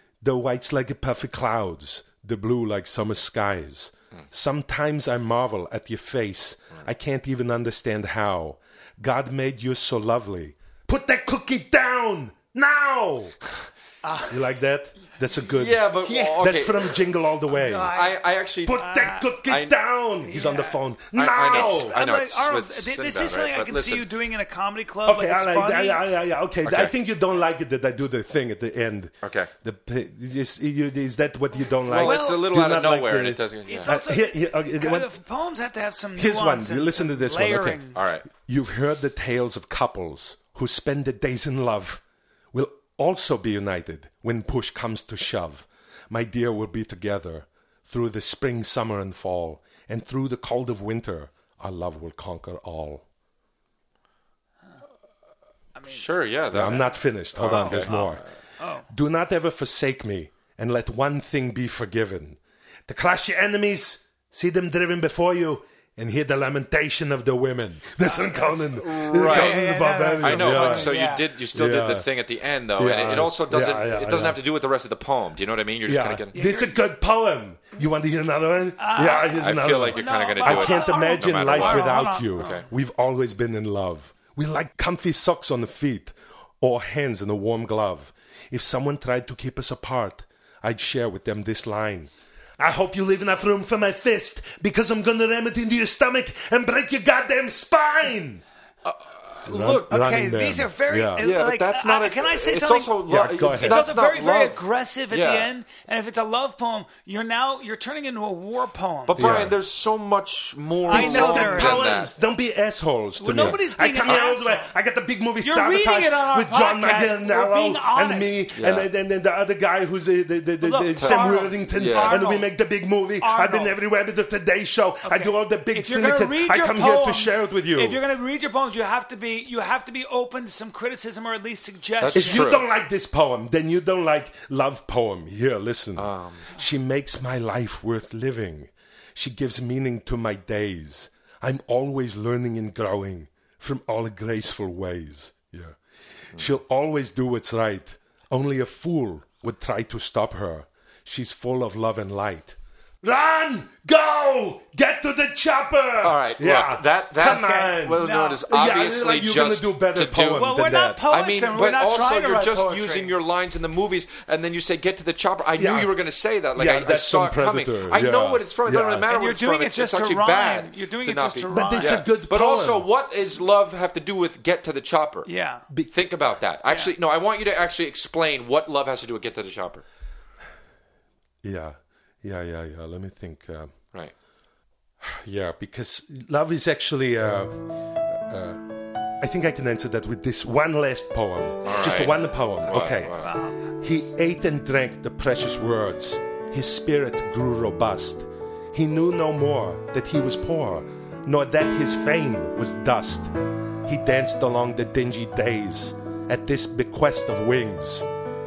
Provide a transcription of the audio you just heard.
The white's like a perfect clouds, the blue like summer skies. Hmm. Sometimes I marvel at your face. I can't even understand how. God made you so lovely. Put that cookie down now. you like that? That's a good. Yeah, but well, okay. That's from Jingle All the Way. I, I actually Put that cookie I- down. He's on the phone. I- No. I know it's- I I'm know like, it's Arnold, with th- this Sinbad, is something right? I But can see listen. you doing in a comedy club. Okay, like it's all right, funny. yeah, yeah, yeah, okay. I Okay. think you don't like it that I do the thing at the end. Okay. The p- is, you- is that what you don't like? Well, it's a little Do out of not like nowhere, the- and it doesn't. Yeah. It's Uh, also here- here, okay, the kind one- of, poems have to have some. Here's one. nuance You and listen to this one, okay. layering. All right. You've heard the tales of couples who spend their days in love will also be united when push comes to shove. My dear, we'll be together through the spring, summer, and fall, and through the cold of winter. Our love will conquer all. Sure. Yeah. That, Oh. I'm not finished. Hold on, there's more. Do not ever forsake me and let one thing be forgiven. To crush your enemies, see them driven before you, and hear the lamentation of the women. That's in Conan. Right. Yeah, yeah, I know, yeah. but so Yeah. you did. You still did Yeah. the thing at the end, though, and Yeah. it, it also doesn't. Yeah, yeah, it doesn't yeah. have to do with the rest of the poem. Do you know what I mean? You're just yeah. kind of getting. This is a good poem. You want to hear another one? yeah, here's I another feel one. like you're kind of going to do No, it. I can't no imagine matter life what. without Hold on, you. hold on. Okay. We've always been in love. We like comfy socks on the feet or hands in a warm glove. If someone tried to keep us apart, I'd share with them this line. I hope you leave enough room for my fist because I'm gonna ram it into your stomach and break your goddamn spine. Uh, Look, Run- Okay, Running Man. these are very. Yeah. uh, Yeah, but like, that's I- not I- a- can I say it's something? also lo- Yeah, go it's- ahead. It's that's also not very, very love. aggressive at Yeah. the end, and if it's a love poem, you're now you're turning into a war poem. But Brian, Yeah. there's so much more. I know involved there than is. Poems, that. don't be assholes to Well, me. nobody's I being come an here all the way. asshole. I got the big movie You're Sabotage reading it on our with podcast. John We're being McElnarrow and me, honest. and, Yeah. and, and, the other guy who's uh, the, the, the, Look, Sam Arnold. Worthington, Yeah. and we Arnold. make the big movie. I've been Arnold. everywhere with the Today Show. I Okay. do all the big If you're gonna syndicate. read I your come here to poems- share it with you. If you're going to read your poems, you have to be you have to be open to some criticism or at least suggestions. That's if you true. don't like this poem, then you don't like love poem. Here, listen. Um. She makes my life worth living. She gives meaning to my days. I'm always learning and growing from all graceful ways. Yeah. She'll always do what's right. Only a fool would try to stop her. She's full of love and light. Run! Go! Get to the chopper! All right, yeah. look, that that Come on. well, no, it is Yeah, obviously like you're gonna just do a better to do. poem Well, than we're not that. poets, I mean, and we're but not also trying to you're write just poetry. using your lines in the movies, and then you say "get to the chopper." I Yeah. knew you were going to say that. Like Yeah, I, I that's saw it some coming. predator. I know Yeah. what it's from. It doesn't Yeah. really matter And what you're it's from. doing it It's, it's just to actually rhyme. bad. You're doing to it not just be- to But rhyme. it's a good But poem. also, what is love have to do with "get to the chopper"? Yeah. Think about that. Actually, no. I want you to actually explain what love has to do with "get to the chopper." Yeah, yeah, yeah, yeah. Let me think. Uh, Right. yeah, because love is actually. Uh, uh, I think I can answer that with this one last poem. Just right. one poem. okay. wow. He ate and drank the precious words. His spirit grew robust. He knew no more that he was poor, nor that his fame was dust. He danced along the dingy days. At this bequest of wings